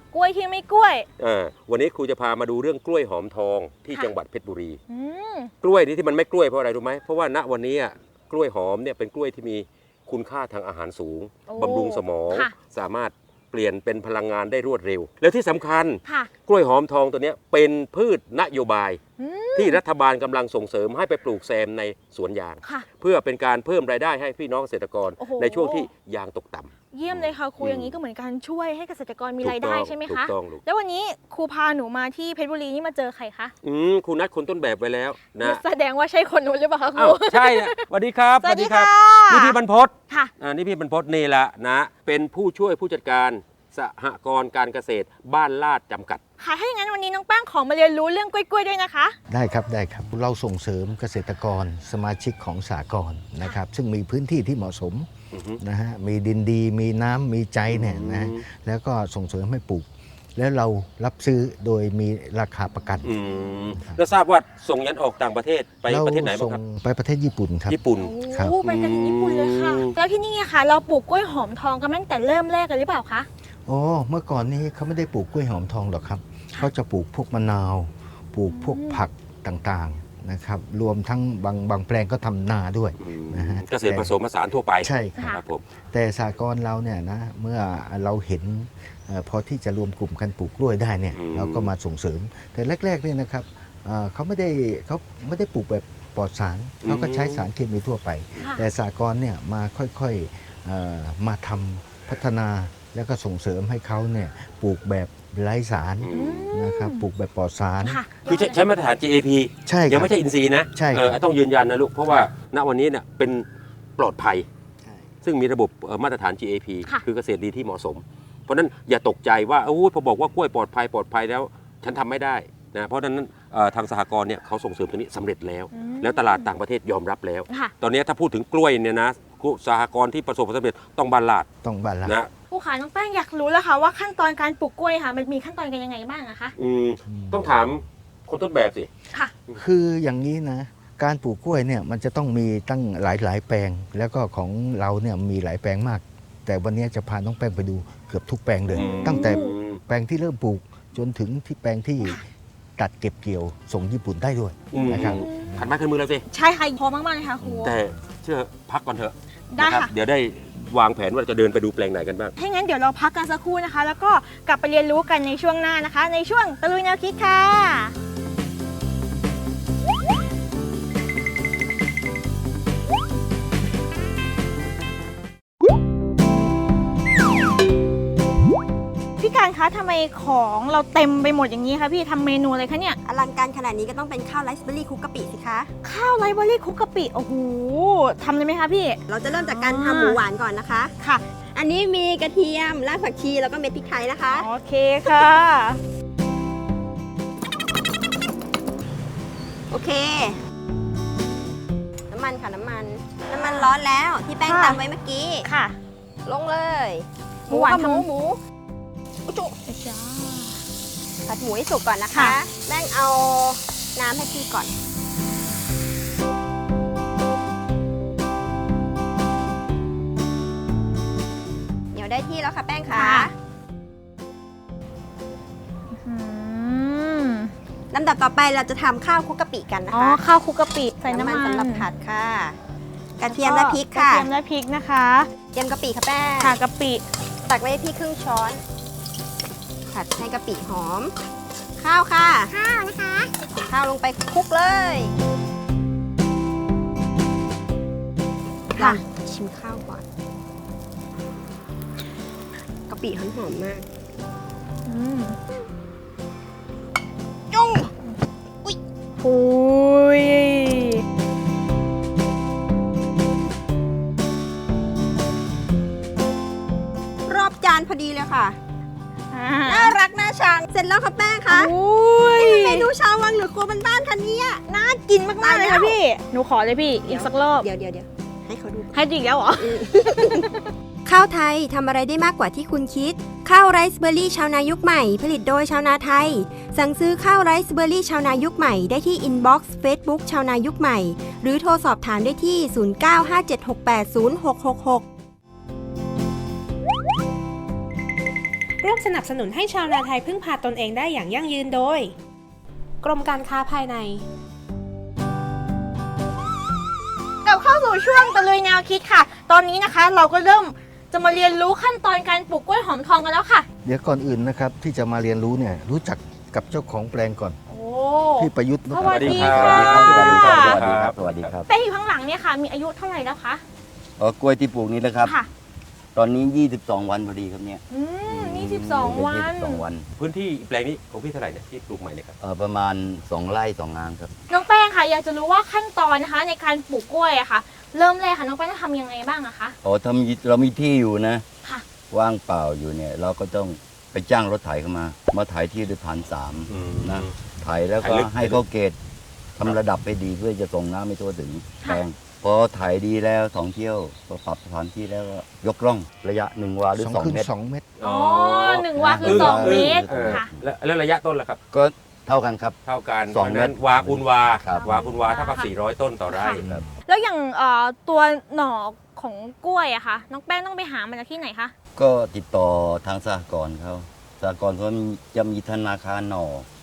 กล้วยที่ไม่กล้วยอ่าวันนี้ครูจะพามาดูเรื่องกล้วยหอมทองที่ค่ะ จังหวัดเพชรบุรี อืมกล้วยนี้ที่มันไม่กล้วยเพราะอะไรรู้ไหมเพราะว่าณวันนี้อะกล้วยหอมเนี่ยเป็นกล้วยที่มีคุณค่าทางอาหารสูงโอ้บำรุงสมอง ค่ะ สามารถเปลี่ยนเป็นพลังงานได้รวดเร็ว แล้วที่สำคัญค่ะกล้วยหอมทองตัวเนี้ยเป็นพืชนโยบายอืมที่รัฐบาลกำลังส่งเสริมให้ไปปลูกแซมในสวนยางค่ะเพื่อเป็นการเพิ่มรายได้ให้พี่น้องเกษตรกรโอ้โหในช่วงที่ยางตกต่ำเยี่ยมเลยค่ะครูอืมอย่างนี้ก็เหมือนการช่วยให้เกษตรกรมีถูกรายได้ต้องใช่ไหมถูคะกต้องลูกแล้ววันนี้ครูพาหนูมาที่เพชรบุรีนี่มาเจอใครคะอืมครูนัดคนต้นแบบไว้แล้วนะแสดงว่าใช่คนนู้นหรือเปล่าคะครูอ้าวใช่อะสวัสดีครับสวัสดีครัค่ะนี่พี่บรรพศค่ะอ่านี่พี่บรรพศนี่แหละนะ เป็นผู้ช่วยผู้จัดการ สหกรณ์การเกษตรบ้านลาดจำกัด ค่ะถ้าอย่างนั้นวันนี้น้องแป้งขอมาเรียนรู้เรื่องกล้วยๆด้วยนะคะ ได้ครับได้ครับเราส่งเสริมเกษตรกรสมาชิกของสากลนะครับซึ่งมีพื้นที่ที่เหมาะสมอือฮึ นะฮะมีดินดี มีน้ำมีใจเนี่ยนะฮะแล้วก็ส่งเสริมให้ปลูก แล้วเรารับซื้อโดยมีราคาประกัน อืมแล้วทราบว่าส่งยันออกต่างประเทศไปเราประเทศไหนบ้างส่งครับ ไปประเทศญี่ปุ่นครับ ญี่ปุ่น ครับ โอ้ไปกันถึงญี่ปุ่นเลยค่ะ อืม แล้วที่นี่อะค่ะ เราปลูกกล้วยหอมทองกันตั้งแต่เริ่มแรกเลยหรือเปล่าคะ โอ้เมื่อก่อนนี้เขาไม่ได้ปลูกกล้วยหอมทองหรอกครับเขาจะปลูกพวกมะนาว ปลูกพวกผักต่างๆนะครับ รวมทั้งบางบางแปลงก็ทำนาด้วย อืมนะฮะ เกษตรผสมผสานทั่วไปใช่ครับ ครับผมแต่สากลเราเนี่ยนะเมื่อเราเห็นเอ่อพอที่จะรวมกลุ่มกันปลูกกล้วยได้เนี่ยเราก็มาส่งเสริม แต่แรกๆเนี่ยนะครับเอ่อเขาไม่ได้เขาไม่ได้ปลูกแบบปลอดสารเขาก็ใช้สารเคมีทั่วไป ค่ะ แต่สากลเนี่ยมาค่อยๆเอ่อมาทำพัฒนา แล้วก็ส่งเสริมให้เขาเนี่ยปลูกแบบไร้สารอืมนะครับปลูกแบบปลอดสาร ค่ะ คือใช้ใช้มาตรฐาน GAP ใช่คยัรังบไม่ใช่อินทรีย์นะใช่ครับ เออต้องยืนยันนะลูก เพราะว่าณวันนี้เนี่ยเป็นปลอดภัยใช่ซึ่งมีระบบเอ่อมาตรฐาน GAP ค่ะ คือเกษตรดีที่เหมาะสม เพราะฉะนั้นอย่าตกใจว่าโอ้ยพอบอกว่ากล้วยปลอดภัยปลอดภัยแล้ว ฉันทำไม่ได้นะเพราะฉะนั้นเอ่อทางสหกรณ์เนี่ยเขาส่งเสริมตรงนี้สำเร็จแล้ว อืมแล้วตลาดต่างประเทศยอมรับแล้ว ค่ะ ตอนนี้ถ้าพูดถึงกล้วยเนี่ยนะสหกรณ์ที่ประสบความสำเร็จต้องบานลาดต้องบาลานซ์นะ ผู้ขาน้องแป้งอยากรู้แล้วค่ะว่าขั้นตอนการปลูกกล้วยค่ะ มันมีขั้นตอนกันยังไงบ้างอะคะอืมต้องถามคนต้นแบบสิ ค่ะ คืออย่างนี้นะ การปลูกกล้วยเนี่ยมันจะต้องมีตั้งหลายหลายๆแปลง แล้วก็ของเราเนี่ยมีหลายแปลงมาก แต่วันนี้จะพาน้องแป้งไปดูเกือบทุกแปลงเลยอืมตั้งแต่แปลงที่เริ่มปลูกจนถึงที่แปลงที่ตัดเก็บเกี่ยวส่งญี่ปุ่นได้ด้วยอืม นะครับ ขันไม้ขันมือแล้วสิ ใช่ค่ะพอมากๆเลยค่ะครูแต่เชื่อพักก่อนเถอะได้นรับค่ะ เดี๋ยวได้ วางแผนว่าจะเดินไปดูแปลงไหนกันบ้าง ถ้างั้นเดี๋ยวเราพักกันสักครู่นะคะ แล้วก็กลับไปเรียนรู้กันในช่วงหน้านะคะ ในช่วงตะลุยแนวคิดค่ะ พี่การคะทำไมของเราเต็มไปหมดอย่างนี้คะพี่ทำเมนูอะไรคะเนี่ย ลังการขนาดนี้ก็ต้องเป็นข้าวไรซ์เบอร์รี่คลุกกะปิสิคะ ข้าวไรซ์เบอร์รี่คลุกกะปิโอ้โหทำเลยไหมคะพี่ เราจะเริ่มจากการอ่าทำหมูหวานก่อนนะคะ ค่ะ อันนี้มีกระเทียมรากผักชีแล้วก็เม็ดพริกไทยนะคะ โอเคค่ะ โอเค น้ำมันค่ะน้ำมัน น้ำมันร้อนแล้วที่แป้งค่ะ ตำไว้เมื่อกี้ ค่ะ ลงเลยหมูหวานค่ะหมูทำหมู อุ๊ยจุจ้า ผัดหมูให้สุกก่อนนะคะค่ะแป้งเอาน้ำให้พี่ก่อน เดี๋ยวได้ที่แล้วค่ะแป้งค่ะอืมลำดับต่อไปเราจะทำข้าวคลุกกะปิกันนะอ๋อคะข้าวคลุกกะปิใส่น้ำมันสำหรับผัดค่ะ กระเทียมและพริกกค่ะระเทียมและพริกนะคะเตรียมกะปิค่ะแป้ง ค่ะกะปิ ตักไว้ให้พี่ครึ่งช้อน ผัดให้กะปิหอม ข้าวค่ะ ข้าวนะคะ ข้าวลงไปคลุกเลยค่ะลองชิมข้าวก่อนกะปิหอมหอมๆมากอืมจุ้งหุยรอบจานพอดีเลยค่ะอ่า น่ารักน่าชัง เสร็จแล้วค่ะแป้งคะอุ้ยเมนูชาววังหรือครัวบ้านๆคะเนี่ยน่ากินมากๆเลยค่ะตายแล้วพี่ หนูขอเลยพี่ อีกสักรอบ เดี๋ยวเดี๋ยวเดี๋ยวให้เขาดู ให้ดีอีกแล้วเหรอ ข้าวไทยทำอะไรได้มากกว่าที่คุณคิด ข้าวไรซ์เบอร์รี่ชาวนายุคใหม่ ผลิตโดยชาวนาไทย สั่งซื้อข้าวไรซ์เบอร์รี่ชาวนายุคใหม่ได้ที่อินบ็อกซ์เฟซบุ๊กชาวนายุคใหม่ หรือโทรสอบถามได้ที่ 0957680666 ร่วมสนับสนุนให้ชาวนาไทยพึ่งพาตนเองได้อย่างยั่งยืนโดย กรมการค้าภายในกลับเข้าสู่ช่วงตะลุยแนวคิดค่ะ ตอนนี้นะคะเราก็เริ่มจะมาเรียนรู้ขั้นตอนการปลูกกล้วยหอมทองกันแล้วค่ะ เดี๋ยวก่อนอื่นนะครับที่จะมาเรียนรู้เนี่ยรู้จักกับเจ้าของแปลงก่อนโอ้พี่ประยุทธ์สวัสดีสค่ะวัสดีครับสวัสดีครับ สวัสดีครับแป้งอยู่ข้างหลังเนี่ยค่ะ มีอายุเท่าไหร่แล้วคะเออกล้วยที่ปลูกนี้นะครับ ค่ะตอนนี้ 22 วันพอดีครับเนี่ย อืม นี่สิบสองวัน22วันพื้นที่แปลงนี้ของพี่เท่าไหร่เนี่ยที่ปลูกใหม่เนี่ยครับเออประมาณ2ไร่2งานครับ น้องแป้งค่ะอยากจะรู้ว่าขั้นตอนนะคะ ในการปลูกกล้วยอะค่ะ เริ่มแรกค่ะน้องแป้งต้องทำยังไงบ้างอะคะ อ๋อถ้ามีเรามีที่อยู่นะ ค่ะ ว่างเปล่าอยู่เนี่ย เราก็ต้องไปจ้างรถไถเข้ามา มาไถที่ด้วยพันสาม นะ ไถแล้วไถก็ลึกให้เขาเกต ทำระดับไปดีเพื่อจะส่งน้ำไปทั่วถึงแปลงพอไถดีแล้วสองเที่ยวพอปรับสถานที่แล้วก็ยกร่องระยะหนึ่งวาหรือสองสองคืนเมตรสองเม็ดอ๋อหนึ่งวาคือสองเมตรเออค่ะแล้วแล้วระยะต้นล่ะครับ ก็เท่ากันครับ เท่ากันสองพราะฉะนั้นเมตรวาคูณวาครับวาคูณวาเท่ากับ400ต้นต่อไร่ครับ แล้วอย่างเอ่อตัวหน่อของกล้วยอะค่ะน้องแป้งต้องไปหามาจากที่ไหนคะ ก็ติดต่อทางสหกรณ์เขาสหกรณ์เขามีจะมีธนาคารหน่อ